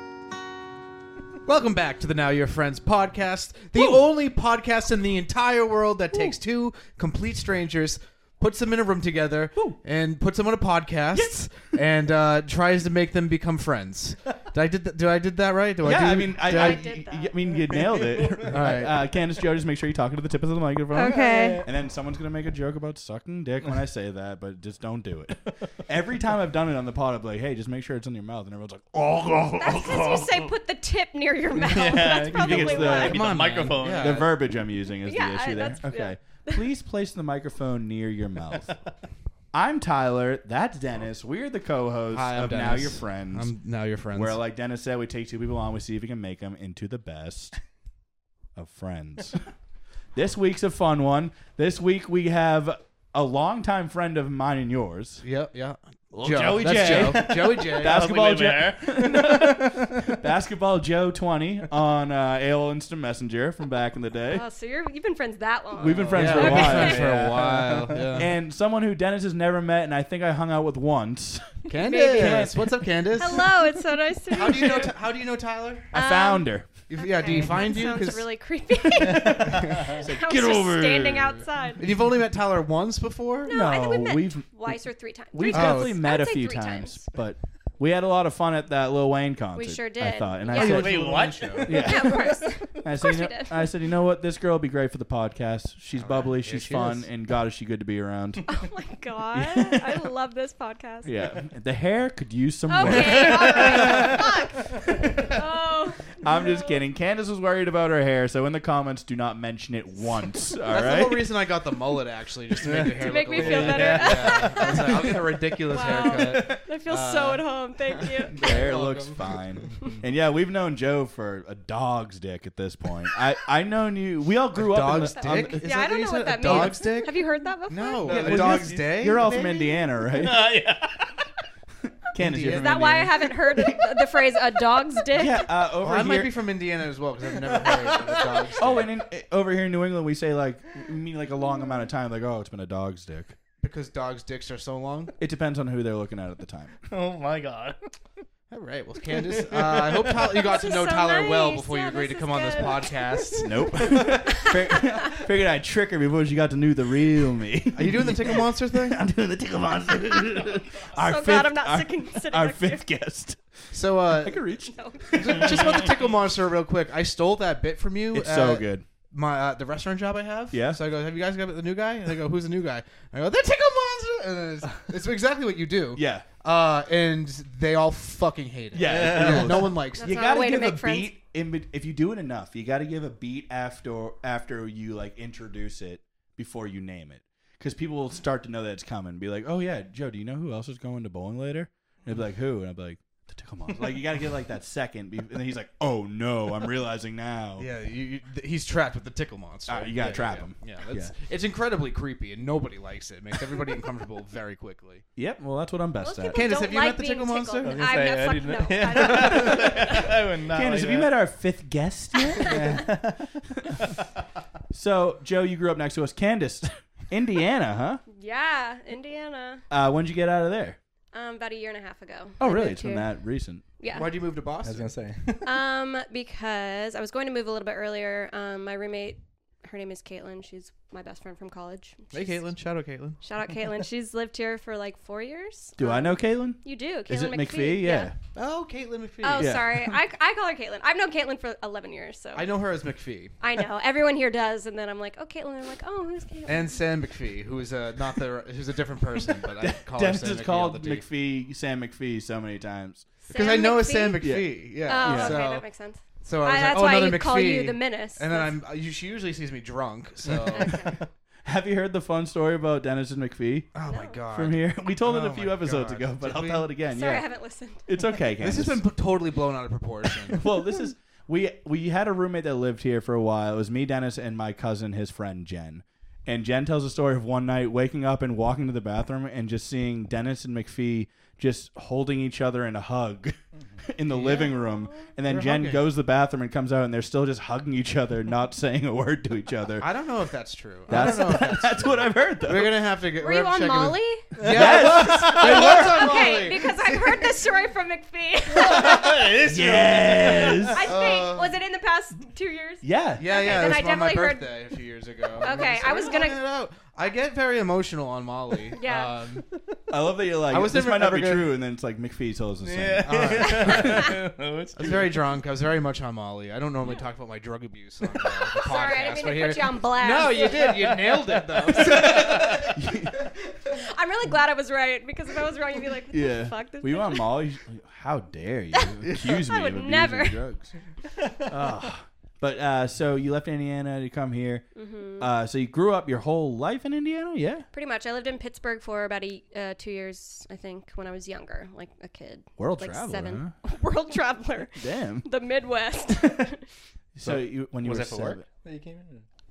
Welcome back to the Now Your Friends podcast, the only podcast in the entire world that takes two complete strangers, puts them in a room together, Woo. and puts them on a podcast, and uh, tries to make them become friends. Did I did that, did I did that right? Do I do Yeah, I that- mean, I, did I, I did y- that. I mean, you nailed it. right. uh, Candace Joe, just make sure you talk into the tip of the microphone. Okay. And then someone's gonna make a joke about sucking dick when I say that, but just don't do it. Every time I've done it on the pod, I'm like, "Hey, just make sure it's in your mouth," and everyone's like, "Oh." That's because you say put the tip near your mouth. Yeah, That's you think probably it's the- why. Come the on, man. microphone. Yeah. The verbiage I'm using is Yeah, the I- issue there. that's- Okay. Please place the microphone near your mouth. I'm Tyler. That's Dennis. We're the co-hosts Hi, I'm of Now Dennis. Your Friends. I'm now your friends. Where, like Dennis said, we take two people on, we see if we can make them into the best of friends. this week's a fun one. This week we have a longtime friend of mine and yours, yep, yeah. Joey that's J. Joe. Joey J. I That's- was like, wait a Basketball minute. Basketball Joe Twenty on uh, AOL Instant Messenger from back in the day. Oh, so you're, you've been friends that long. We've been friends yeah, for a we've been while. friends for Yeah. a while. Yeah. And someone who Dennis has never met, and I think I hung out with once. Candace, what's up, Candace? Hello, it's so nice to meet How do you know? How do you know Tyler? I Um, found her. If- Yeah, do you Okay, find that you? Sounds 'Cause- really creepy. Get over standing outside. and you've only met Tyler once before. No, I think we've No, met we've- twice or three times. We've Three definitely times. met I a would say few three times, but we had a lot of fun at that Lil Wayne concert. sure I did. thought, and Yeah. I you said, went to Wait, a what? show. Yeah. yeah. Yeah, of course. I said, course you know, we did. I said, you know what? This girl would be great for the podcast. She's bubbly, Here she's she fun, is. and God, is she good to be around. oh my god, I love this podcast. yeah, the hair could use some work. Okay, all right. Fuck. Oh. I'm just no. kidding. Candace was worried about her hair, so in the comments, do not mention it once. All That's the right. whole reason I got the mullet, actually, just to make the hair make look a me little feel bit- better. Yeah, yeah. I was like, I'll get a ridiculous Wow. haircut. I feel Uh, so at home. Thank you. The hair You're looks welcome. fine. And yeah, we've known Joe for a dog's dick at this point. I I known you. We all grew up. in dog's the- um, on dick? the- Is yeah, I that what don't you know said? what A that means. dog's dick? Have you heard that before? No, Yeah, a well, you- dog's day. You're all from maybe? Indiana, right? Oh, yeah. Candace, Indiana. you're from Is Is that why I Indiana. haven't heard the, the phrase "a dog's dick"? Yeah, uh, over Well, I here. might be from Indiana as well because I've never heard of a dog's dick. Oh, and in, over here in New England, we say like we mean like a long amount of time. Like, oh, it's been a dog's dick. because dogs' dicks are so long. It depends on who they're looking at at the time. Oh my god. All right, well, Candace, uh, I hope Tyler, you got This to is know so Tyler well nice. before you Yeah, agreed to this come is on this good. podcast. Nope. Figured I'd trick her before she got to know the real me. Are you doing the tickle monster thing? I'm doing the tickle monster. our so fifth, glad I'm not our, sitting, sitting our next to you. fifth guest. So, uh, reach. No. just about the tickle monster, real quick. I stole that bit from you. It's uh, so good. my uh, the restaurant job I have. Yeah. So I go, have you guys got the new guy? And they go, who's the new guy? And I go, the tickle monster. And it's, it's exactly what you do. Yeah. Uh, and they all fucking hate it. Yeah. Yeah, no one likes That's it. you not a gotta way to give make a friends. beat. In, bet- if you do it enough, you gotta give a beat after after you like introduce it before you name it, because people will start to know that it's coming. Be like, oh yeah, Joe, do you know who else is going to bowling later? And they'll be like, who? And I'll be like, the tickle monster. like you gotta get like that second, be- and then he's like, oh no, I'm realizing now. Yeah, you, you, th- he's trapped with the tickle monster. Ah, you gotta Yeah, trap yeah, him. Yeah, that's, it's incredibly creepy, and nobody likes it. It makes everybody uncomfortable very quickly. Yep. Well, that's what I'm best Most at. people Candace, don't have you like met the being tickle tickled. monster? I was I'm gonna not say, I fucking no. didn't- I don't- I would not. like Candace, have you that. met our fifth guest yet? so, Joe, you grew up next to us. Candace, Indiana, yeah, Indiana. huh? Uh, when'd you get out of there? Um, about a year and a half ago. Oh, I really? moved It's been here. that recent. Yeah. Why'd you move to Boston? say. Um, because I was going to move a little bit earlier. Um, my roommate, her name is Caitlin. She's my best friend from college. Hey, She's- Caitlin. Shout out, Caitlin. Shout out Caitlin. She's lived here for like four years. Do I Um, know Caitlin? You do. Caitlin Is it McPhee? Yeah. Oh, Caitlin McPhee. Oh, Yeah. sorry. I, I call her Caitlin. I've known Caitlin for 11 years, so I know her as McPhee. I know. Everyone here does, and then I'm like, oh, Caitlin. I'm like, oh, who's Caitlin? And Sam McPhee, who is uh, not the, who's a different person, but I call her Dennis Sam has McPhee all the called time. McPhee Sam McPhee so many times. Because I know it's McPhee? Sam Yeah. McPhee. Yeah. Oh, Yeah. okay, So, that makes sense. so I I, was like, that's oh, why another you McPhee. call you the menace. and then That's- I'm, uh, you- she usually sees me drunk. So, Have you heard the fun story about Dennis and McPhee oh my No. god. from here? We told it Oh a few my episodes God. ago, but Did I'll we? tell it again. Sorry, I yeah. haven't listened. It's okay, Candace. This has been p- totally blown out of proportion. well, this is we we had a roommate that lived here for a while. It was me, Dennis, and my cousin, his friend Jen. And Jen tells a story of one night waking up and walking to the bathroom and just seeing Dennis and McPhee just holding each other in a hug in the living room. And then They're Jen hugging. goes to the bathroom and comes out and they're still just hugging each other, not saying a word to each other. I don't know if that's true. That's, I don't know if that's that's what I've heard though. We're gonna have to get. Were we're you gonna on check it with- Molly? Yeah, yes. on Okay, Molly. because I've heard this story from McPhee. It's your- Yes. I think was it in the past two years? yeah. Yeah, Okay, yeah. then it was I on my definitely heard- birthday a few years ago. Okay, I was We're gonna- finding it out. I get very emotional on Molly. Yeah. Um, I love that you're like, I was this never might not ever be gonna- true. And then it's like, McPhee tells us. Yeah. Yeah. It's I was very drunk. I was very much on Molly. I don't normally talk about my drug abuse on uh, the podcast. Sorry, I but didn't mean to here- put you on blast. No, you did. You nailed it though. I'm really glad I was right because if I was wrong, you'd be like, what Yeah. the fuck? This Were you on bitch- Molly? She's like, How dare you accuse me I would of abusing never. drugs? Ugh. But uh, so you left Indiana to come here. Mm-hmm. Uh, so you grew up your whole life in Indiana, yeah? Pretty much, I lived in Pittsburgh for about a, uh, two years, I think, when I was younger, like a kid. World like traveler, World traveler. Damn. The Midwest. So you, when you Was were that for seven- work? That Oh, you came in?